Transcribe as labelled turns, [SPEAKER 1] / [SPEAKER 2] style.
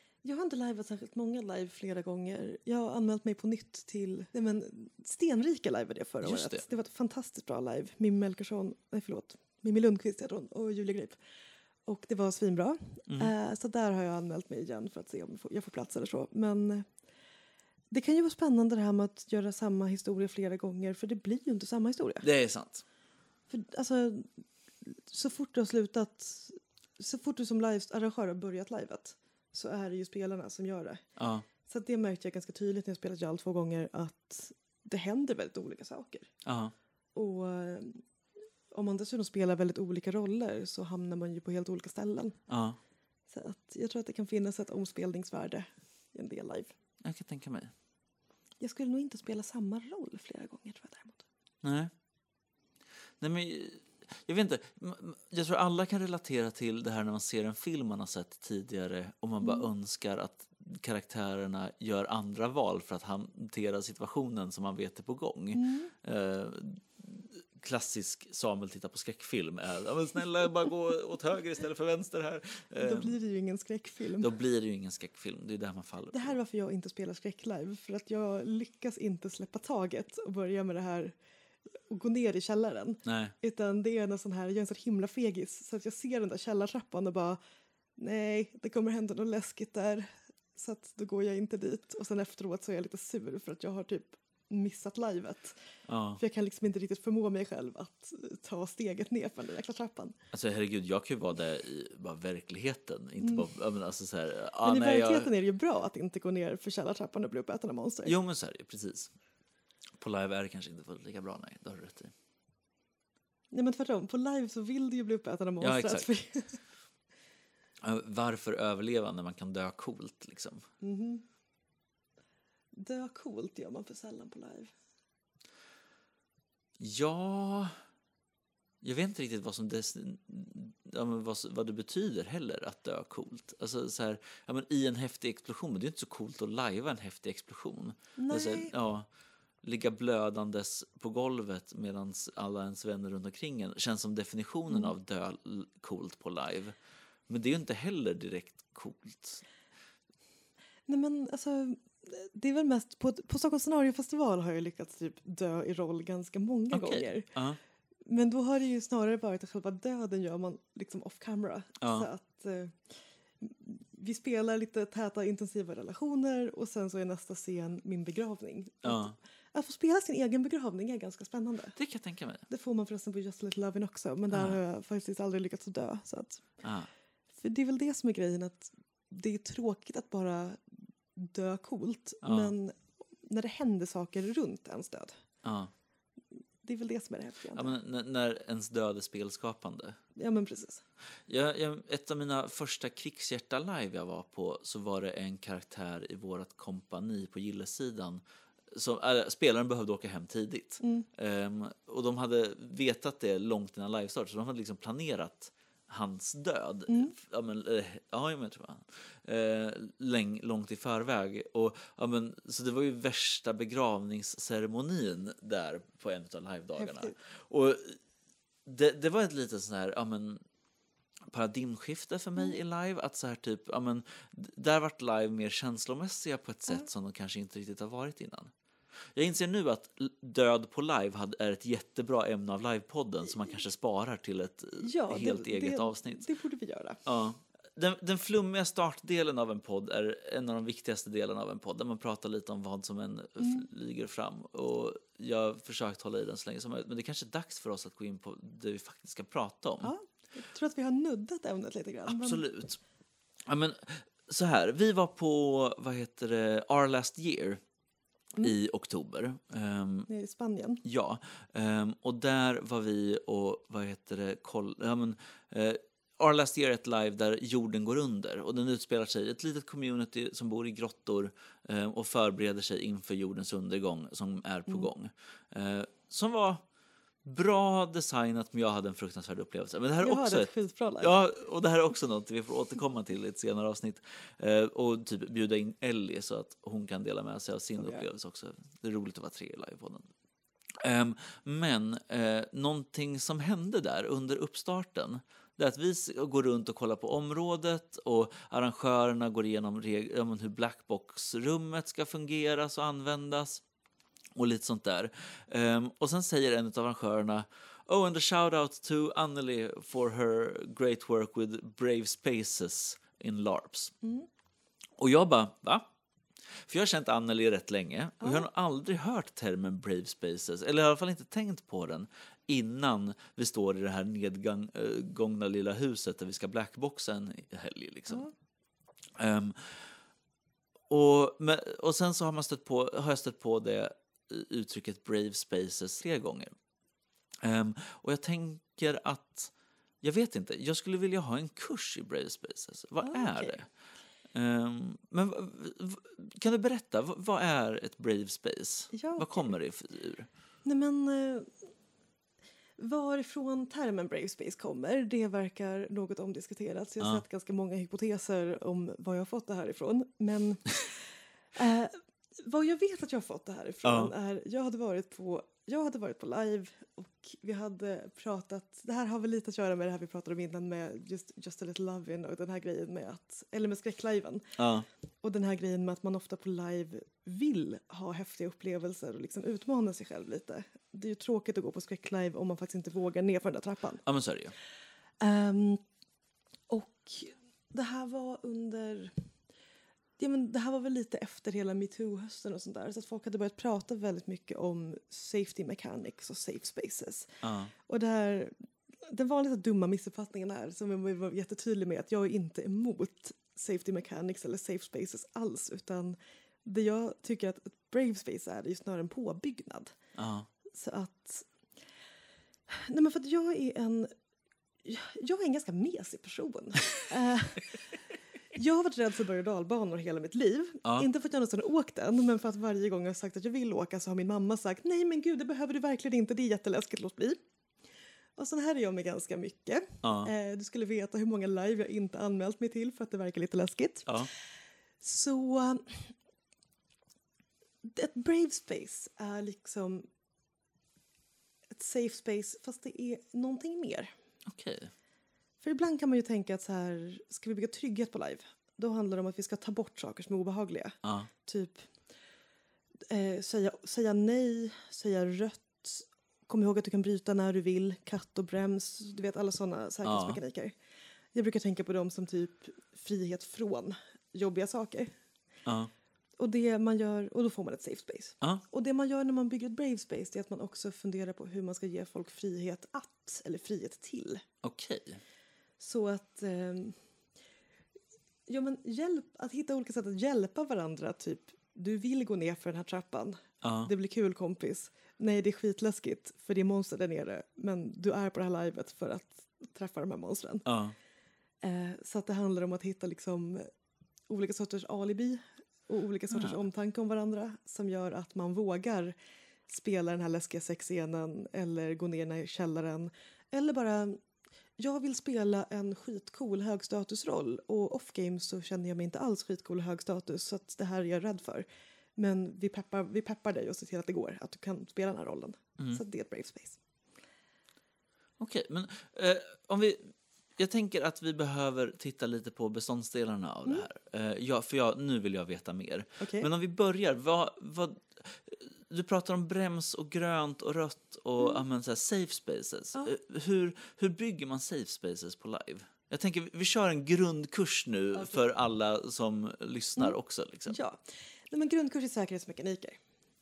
[SPEAKER 1] Jag har inte liveat särskilt många live flera gånger. Jag har anmält mig på nytt till nej men, Stenrika live var det förra
[SPEAKER 2] Just
[SPEAKER 1] året.
[SPEAKER 2] det.
[SPEAKER 1] Det. var ett fantastiskt bra live. Mimmi Melkersson, nej förlåt, Mimmi Lundqvist heter hon och Julia Grip. Och det var svinbra.
[SPEAKER 2] Mm.
[SPEAKER 1] Eh, så där har jag anmält mig igen för att se om jag får- jag får plats eller så. Men eh, det kan ju vara spännande det här med att göra samma historia flera gånger för det blir ju inte samma historia.
[SPEAKER 2] Det är sant.
[SPEAKER 1] För, alltså, så fort du har slutat... Så fort du som livearrangör har börjat livet så är det ju spelarna som gör det.
[SPEAKER 2] Ja.
[SPEAKER 1] Så att det märkte jag ganska tydligt när jag spelat Jarl två gånger att det händer väldigt olika saker.
[SPEAKER 2] Ja.
[SPEAKER 1] Och eh, om man dessutom spelar väldigt olika roller så hamnar man ju på helt olika ställen.
[SPEAKER 2] ja.
[SPEAKER 1] Så att jag tror att det kan finnas ett omspelningsvärde i en del live.
[SPEAKER 2] Jag kan tänka mig.
[SPEAKER 1] Jag skulle nog inte spela samma roll flera gånger tror jag däremot.
[SPEAKER 2] Nej. Nej, men jag vet inte. M- m- Jag tror alla kan relatera till det här när man ser en film man har sett tidigare och man bara
[SPEAKER 1] Mm.
[SPEAKER 2] önskar att karaktärerna gör andra
[SPEAKER 1] Mm.
[SPEAKER 2] val för att hantera situationen som man vet är på gång. Eh, klassisk Samuel tittar på skräckfilm är ja, men snälla bara gå åt höger istället för vänster här.
[SPEAKER 1] Då
[SPEAKER 2] Eh,
[SPEAKER 1] blir det ju ingen skräckfilm.
[SPEAKER 2] Då blir det ju ingen skräckfilm, det är där man faller.
[SPEAKER 1] Det här är varför jag inte spelar skräck live, för att jag lyckas inte släppa taget och börja med det här och gå ner i källaren.
[SPEAKER 2] Nej.
[SPEAKER 1] Utan det är en sån här, jag är en sån himla fegis så att jag ser den där källartrappan och bara nej, det kommer hända något läskigt där. Så att då går jag inte dit och sen efteråt så är jag lite sur för att jag har typ missat livet.
[SPEAKER 2] Ja.
[SPEAKER 1] För jag kan liksom inte riktigt förmå mig själv att ta steget ner för den där jäkla trappan.
[SPEAKER 2] Alltså herregud, jag kan ju vara där i bara verkligheten. Inte bara, ja, men alltså så här, ah,
[SPEAKER 1] Mm. Men i
[SPEAKER 2] nej, jag,
[SPEAKER 1] verkligheten är det ju bra att inte gå ner för källartrappan och bli uppäten av monster.
[SPEAKER 2] Jo, men så är det ju, precis. På live är det kanske inte fullt lika bra, nej. Det har du rätt i.
[SPEAKER 1] Nej men tvärtom, på live så vill du ju bli uppäten av monster.
[SPEAKER 2] exakt.
[SPEAKER 1] För...
[SPEAKER 2] Eh, Varför överleva när man kan dö coolt, liksom?
[SPEAKER 1] Mhm. Dö coolt gör man för sällan på live.
[SPEAKER 2] Ja... Jag vet inte riktigt vad som des, ja, men vad, vad det betyder heller att dö coolt. Alltså, så här, ja, men I en häftig explosion, men det är ju inte så coolt att lajva en häftig explosion. Det är så här,
[SPEAKER 1] Nej.
[SPEAKER 2] ja, ligga blödandes på golvet medan alla ens vänner runt omkring en känns som definitionen av dö l- coolt på live. Men det är ju inte heller direkt coolt.
[SPEAKER 1] Nej men alltså, det är väl mest på, på Stockholms scenariofestival har jag lyckats typ dö i roll ganska många
[SPEAKER 2] Okej.
[SPEAKER 1] gånger.
[SPEAKER 2] Ja.
[SPEAKER 1] Men då har det ju snarare varit att själva döden gör man liksom off camera.
[SPEAKER 2] Ja.
[SPEAKER 1] Så att eh, vi spelar lite täta intensiva relationer och sen så är nästa scen min begravning.
[SPEAKER 2] Ja.
[SPEAKER 1] Att, att få spela sin egen begravning är ganska spännande.
[SPEAKER 2] Det kan jag tänka mig.
[SPEAKER 1] Det får man förresten på Just a Little Lovin' också men där
[SPEAKER 2] Ah.
[SPEAKER 1] har jag faktiskt aldrig lyckats att dö. Så att,
[SPEAKER 2] Ja.
[SPEAKER 1] för det är väl det som är grejen att det är tråkigt att bara dö coolt
[SPEAKER 2] Ja.
[SPEAKER 1] men när det händer saker runt ens död.
[SPEAKER 2] Ja.
[SPEAKER 1] Det är väl det som är det häftiga.
[SPEAKER 2] Ja, men n- när ens död är spelskapande.
[SPEAKER 1] ja men precis.
[SPEAKER 2] Jag, jag, ett av mina första krigshjärta live jag var på så var det en karaktär i vårt kompani på gillesidan som, äh, spelaren behövde åka hem tidigt. Ehm, och de hade vetat det långt innan livestart så de hade liksom planerat hans död. Ja, men, eh, ja, jag tror jag. Eh, läng, långt i förväg. Och, ja, men, så det var ju värsta begravningsceremonin där på en av livedagarna.
[SPEAKER 1] Häftigt.
[SPEAKER 2] Och det, det var ett litet sån här, ja men paradigmskifte för
[SPEAKER 1] Mm.
[SPEAKER 2] mig i live. Att så här typ, ja men, d- där vart live mer känslomässiga på ett sätt som de kanske inte riktigt har varit innan. Jag inser nu att l- död på live hade- är ett jättebra ämne av livepodden som man kanske sparar till ett eh,
[SPEAKER 1] Mm. Ja,
[SPEAKER 2] helt eget
[SPEAKER 1] det,
[SPEAKER 2] avsnitt.
[SPEAKER 1] Det borde vi göra.
[SPEAKER 2] Ja. Den, den flummiga startdelen av en podd är en av de viktigaste delarna av en podd där man pratar lite om vad som än
[SPEAKER 1] Mm.
[SPEAKER 2] flyger fram. Och jag har försökt hålla i den så länge som möjligt men det kanske är dags för oss att gå in på det vi faktiskt ska prata om.
[SPEAKER 1] Ja, jag tror att vi har nuddat ämnet lite grann. men-
[SPEAKER 2] Absolut. Ja, men, så här, vi var på vad heter det, Our Last Year
[SPEAKER 1] Mm.
[SPEAKER 2] i oktober. Ehm,
[SPEAKER 1] Nere i Spanien.
[SPEAKER 2] Ja, ehm, och där var vi och vad heter det, koll, ja, men, eh, Our Last Year är ett live där jorden går under och den utspelar sig i ett litet community som bor i grottor ehm, och förbereder sig inför jordens undergång som är
[SPEAKER 1] Mm.
[SPEAKER 2] på gång. Eh, som var bra designat men jag hade en fruktansvärd upplevelse. Men det här är
[SPEAKER 1] Jag
[SPEAKER 2] också
[SPEAKER 1] hörde
[SPEAKER 2] ett
[SPEAKER 1] ett skitbra live.
[SPEAKER 2] Ja, och det här är också något vi får återkomma till i ett senare avsnitt. Eh, och typ bjuda in Ellie så att hon kan dela med sig av sin
[SPEAKER 1] vi göra.
[SPEAKER 2] upplevelse också. Det är roligt att vara tre i livepodden. Ehm, men eh, någonting som hände där under uppstarten det är att vi s- går runt och kollar på området och arrangörerna går igenom reg- ja, men hur blackbox-rummet ska fungeras och användas och lite sånt där. Ehm, och sen säger en av arrangörerna Oh, and a shout out to Anneli for her great work with Brave Spaces in LARPs. Och jag bara, va? För jag har känt Anneli rätt länge och jag har nog aldrig hört termen Brave Spaces, eller i alla fall inte tänkt på den innan vi står i det här nedgångna lilla huset där vi ska blackboxa en helg. Liksom. Ehm, och, men, och sen så har, man stött på, har jag stött på det eh, uttrycket Brave Spaces tre gånger. Ehm, och jag tänker att, jag vet inte, jag skulle vilja ha en kurs i Brave Spaces. Vad
[SPEAKER 1] Ah,
[SPEAKER 2] är
[SPEAKER 1] okej.
[SPEAKER 2] det? Ehm, men v- v- kan du berätta, v- vad är ett Brave Space?
[SPEAKER 1] Ja,
[SPEAKER 2] Vad
[SPEAKER 1] okej.
[SPEAKER 2] kommer det f- ur?
[SPEAKER 1] Nej, men, eh, varifrån termen Brave Space kommer, det verkar något omdiskuterat. Så jag har
[SPEAKER 2] Ja.
[SPEAKER 1] sett ganska många hypoteser om var jag har fått det här ifrån. Men eh, Vad jag vet att jag har fått det här ifrån
[SPEAKER 2] Ja.
[SPEAKER 1] är jag hade varit på jag hade varit på live och vi hade pratat, det här har väl lite att göra med det här vi pratade om innan med just, just a little lovin och den här grejen med att, eller med skräckliven
[SPEAKER 2] Ja,
[SPEAKER 1] och den här grejen med att man ofta på live vill ha häftiga upplevelser och liksom utmana sig själv lite. Det är ju tråkigt att gå på skräcklive om man faktiskt inte vågar ner för den där trappan.
[SPEAKER 2] ja men så är det ju.
[SPEAKER 1] Ehm, och det här var under... Ja, men det här var väl lite efter hela metoo-hösten och sånt där. Så att folk hade börjat prata väldigt mycket om safety mechanics och safe spaces.
[SPEAKER 2] Ja.
[SPEAKER 1] Och det här, den vanliga dumma missuppfattningen är, som jag vill vara jättetydlig med, att jag är inte emot safety mechanics eller safe spaces alls. Utan det jag tycker att ett brave space är, det är ju snarare en påbyggnad.
[SPEAKER 2] Ja.
[SPEAKER 1] Så att... Nej, men för att jag är en... Jag är en ganska mesig person. Eh, jag har varit rädd för berg och dalbanor hela mitt liv.
[SPEAKER 2] Ja.
[SPEAKER 1] Inte för att jag någonsin har åkt den, men för att varje gång jag har sagt att jag vill åka så har min mamma sagt nej men gud, det behöver du verkligen inte, det är jätteläskigt, låt bli. Och sån här är jag med ganska mycket.
[SPEAKER 2] Ja.
[SPEAKER 1] Eh, du skulle veta hur många live jag inte anmält mig till för att det verkar lite läskigt.
[SPEAKER 2] Ja.
[SPEAKER 1] Så... um, Ett brave space är liksom ett safe space, fast det är någonting mer.
[SPEAKER 2] Okej.
[SPEAKER 1] För ibland kan man ju tänka att så här, ska vi bygga trygghet på live? Då handlar det om att vi ska ta bort saker som är obehagliga.
[SPEAKER 2] Ja.
[SPEAKER 1] Typ eh, säga, säga nej, säga rött. Kom ihåg att du kan bryta när du vill, katt och brems. Du vet alla sådana säkerhetsmekaniker. Jag brukar tänka på dem som typ frihet från jobbiga saker.
[SPEAKER 2] Ja.
[SPEAKER 1] Och, det man gör, och då får man ett safe space.
[SPEAKER 2] Ja.
[SPEAKER 1] Och det man gör när man bygger ett brave space det är att man också funderar på hur man ska ge folk frihet att, eller frihet till.
[SPEAKER 2] Okej.
[SPEAKER 1] Så att... ehm, ja, men hjälp, att hitta olika sätt att hjälpa varandra, typ du vill gå ner för den här trappan,
[SPEAKER 2] Ja.
[SPEAKER 1] det blir kul kompis. Nej, det är skitläskigt för det är monster där nere, men du är på det här livet för att träffa de här monstren.
[SPEAKER 2] Ja.
[SPEAKER 1] Eh, så att det handlar om att hitta liksom olika sorters alibi och olika sorters omtanke om varandra som gör att man vågar spela den här läskiga sexscenen eller gå ner i källaren eller bara jag vill spela en skitcool högstatusroll och off-game så känner jag mig inte alls skitcool och högstatus så att det här är jag rädd för. Men vi peppar, vi peppar dig och ser till att det går, att du kan spela den här rollen. Så att det är ett brave space.
[SPEAKER 2] Okej, men eh, om vi... Jag tänker att vi behöver titta lite på beståndsdelarna av
[SPEAKER 1] Mm.
[SPEAKER 2] det här. Eh, ja, för jag, nu vill jag veta mer.
[SPEAKER 1] Okej.
[SPEAKER 2] Men om vi börjar, vad, vad, du pratar om brems och grönt och rött och ja, men så här, safe spaces.
[SPEAKER 1] Mm. Ja.
[SPEAKER 2] Eh, hur, hur bygger man safe spaces på live? Jag tänker, vi- vi kör en grundkurs nu för alla som lyssnar
[SPEAKER 1] Mm.
[SPEAKER 2] också. Liksom.
[SPEAKER 1] Ja. Nej, men grundkurs i säkerhetsmekaniker